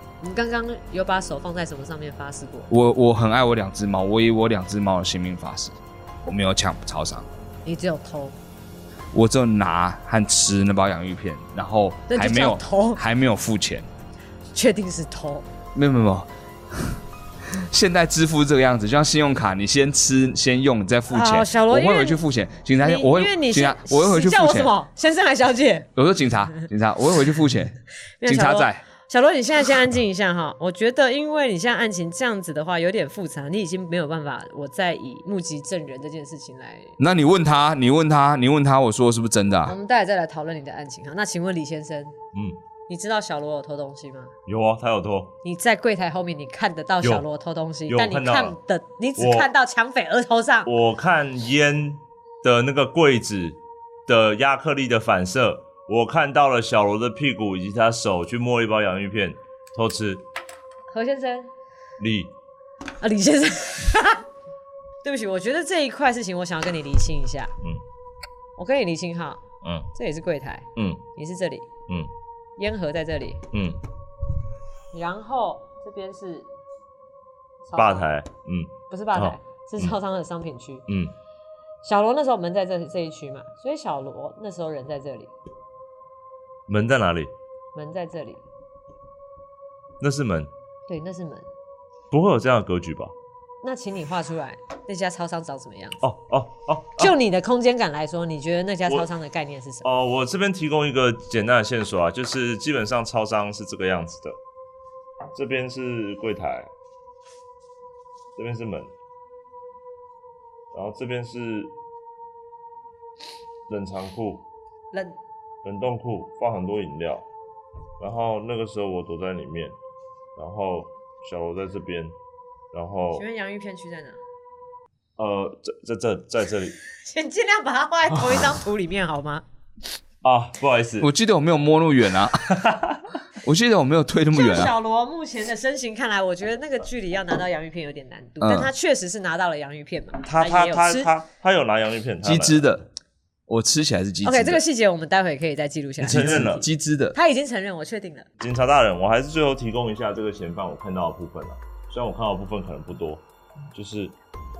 你刚刚有把手放在什么上面发誓过？我我很爱我两只猫，我以我两只猫的性命发誓，我没有抢超商。你只有偷，我就拿和吃那包洋芋片，然后那就还没有叫 偷还没有付钱，确定是偷。没有没有没有。 现在支付这个样子，就像信用卡，你先吃先用，你再付好钱。啊小罗我因会为回去付钱。警察，你我会因为你警察先，我会回去你叫付我什钱。么先生还小姐？我说警 察，警察，我会回去付钱。没有警小察罗在，小罗，你现在先安静一下哈。我觉得，因为你现在案情这样子的话，有点复杂，你已经没有办法，我再以目击证人这件事情来。那你问他，你问他，你问他，我说是不是真的、我啊？们待会再来讨论你的案情哈。那请问李先生，嗯，你知道小罗有偷东西吗？有啊，他有偷。你在柜台后面，你看得到有小罗偷东西有，但你看到了看的，你只我看到抢匪额头上。我看烟的那个柜子的亚克力的反射，我看到了小罗的屁股以及他手去摸一包洋芋片偷吃。何先生，你啊，李先生， 对不起，我觉得这一块事情我想要跟你厘清一下。嗯嗯，我跟你厘清哈，嗯这也是柜台，嗯你是这里，嗯烟盒在这里，嗯，然后这边是超商吧，台，嗯不是吧台，哦是超商的商品区。嗯，小罗那时候门在这这一区嘛，所以小罗那时候人在这里，门在哪里？门在这里，那是门，对，那是门。不会有这样的格局吧？那请你画出来那家超商长什么样子？哦哦哦就你的空间感来说，你觉得那家我超商的概念是什么？哦，我这边提供一个简单的线索啊，就是基本上超商是这个样子的，这边是柜台，这边是门，然后这边是冷藏库、冷哦冷冻库，放很多饮料，然后那个时候我躲在里面，然后小罗在这边，然后请问洋芋片区在哪？ 呃，在在这在这里请尽量把它画在同一张图里面好吗？啊，不好意嗯思，我记得我没有摸那么远啊， 我记得我没有推那哦么就远啊。小罗目前的身形看来，我觉得那个距离要拿到洋芋片有点难度，嗯但他确实是拿到了洋芋片嘛，他他也有他吃。他他有拿洋芋片，他鸡拿汁的，我吃起来是鸡汁的。 OK，这个细节我们待会可以再记录下承鸡你来。认汁了的鸡汁的，他已经承认，我确定了。警察大人，我还是最后提供一下这个嫌犯我看到的部分啊，虽然我看到的部分可能不多，就是